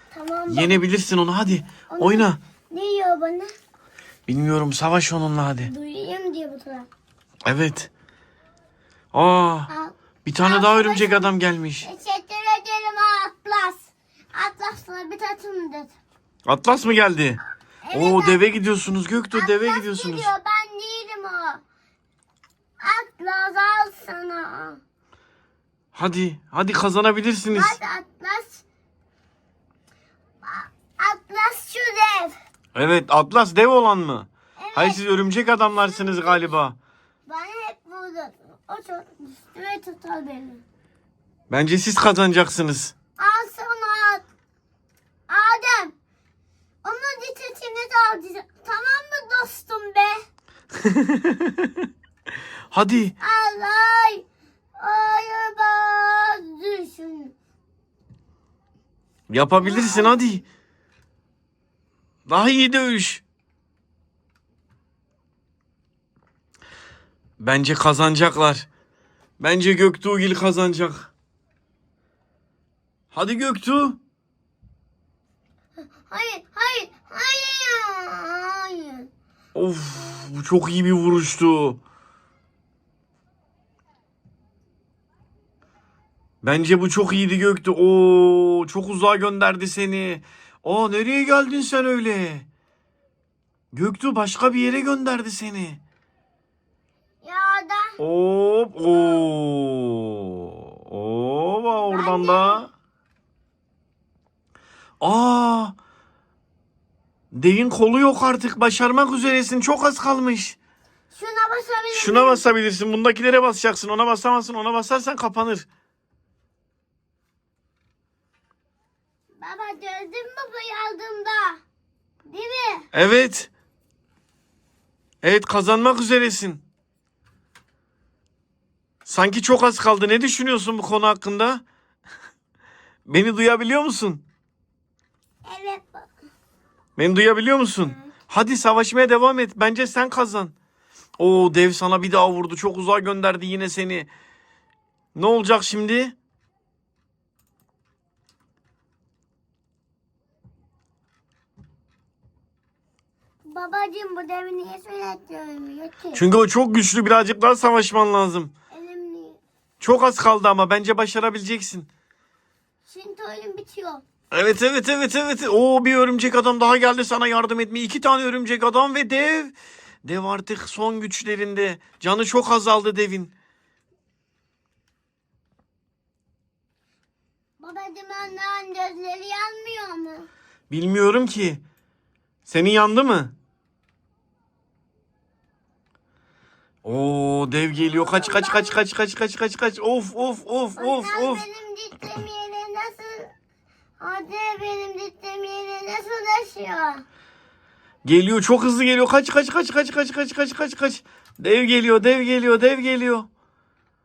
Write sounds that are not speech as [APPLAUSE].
Tamam baba. Yenebilirsin onu hadi. Oyna. Ne yiyor bana? Bilmiyorum savaş onunla hadi. Duyayım diye bu taraf. Evet. Aa Al. bir tane daha örümcek adam gelmiş. Teşekkür ederim Atlas. Atlas'la bir tatım dedi. Atlas mı geldi? Evet, Oo deve gidiyorsunuz Göktuğ deve Atlas gidiyorsunuz. geliyor ben değilim o. Atlas al sana. Hadi hadi kazanabilirsiniz. Hadi Atlas. Atlas şu dev. Evet Atlas dev olan mı? Evet. Hayır siz örümcek adamlarsınız galiba. Bana hep vurdu. O çok düştü ve tutar beni. Bence siz kazanacaksınız. Al sana. Adem. Onun dikkatini de al. Tamam mı dostum be? [LAUGHS] Hadi. Alay. Ayıba Yapabilirsin hadi. Daha iyi dövüş. Bence kazanacaklar. Bence Göktuğgil kazanacak. Hadi Göktuğ. Hayır, hayır, hayır, hayır. Of bu çok iyi bir vuruştu. Bence bu çok iyiydi Göktuğ. Oo çok uzağa gönderdi seni. Aa nereye geldin sen öyle? Göktuğ başka bir yere gönderdi seni. Ya da Hop oo. Hop oradan da. Aa. Devin kolu yok artık. Başarmak üzeresin. Çok az kalmış. şuna basabilir Şuna basabilirsin. Bundakilere basacaksın. Ona basamazsın. Ona basarsan kapanır. Baba gördün mü bu yardımda? Değil mi? Evet. Evet kazanmak üzeresin. Sanki çok az kaldı. Ne düşünüyorsun bu konu hakkında? [LAUGHS] Beni duyabiliyor musun? Evet baba. Beni duyabiliyor musun? Hadi savaşmaya devam et. Bence sen kazan. Oo dev sana bir daha vurdu. Çok uzağa gönderdi yine seni. Ne olacak şimdi? Babacığım bu devi niye söyletmiyor ki? Çünkü o çok güçlü. Birazcık daha savaşman lazım. Elim niye? Çok az kaldı ama bence başarabileceksin. Şimdi oyun bitiyor. Evet evet evet evet. Oo bir örümcek adam daha geldi sana yardım etmeye. İki tane örümcek adam ve dev. Dev artık son güçlerinde. Canı çok azaldı devin. Babacığım onların gözleri yanmıyor mu? Bilmiyorum ki. Senin yandı mı? Oo dev geliyor. Kaç kaç kaç kaç kaç kaç kaç kaç. Of of of of of. benim gittiğim yere nasıl... Hadi benim gittiğim yere nasıl taşıyor? Geliyor çok hızlı geliyor. Kaç kaç kaç kaç kaç kaç kaç kaç kaç. Dev geliyor dev geliyor dev geliyor.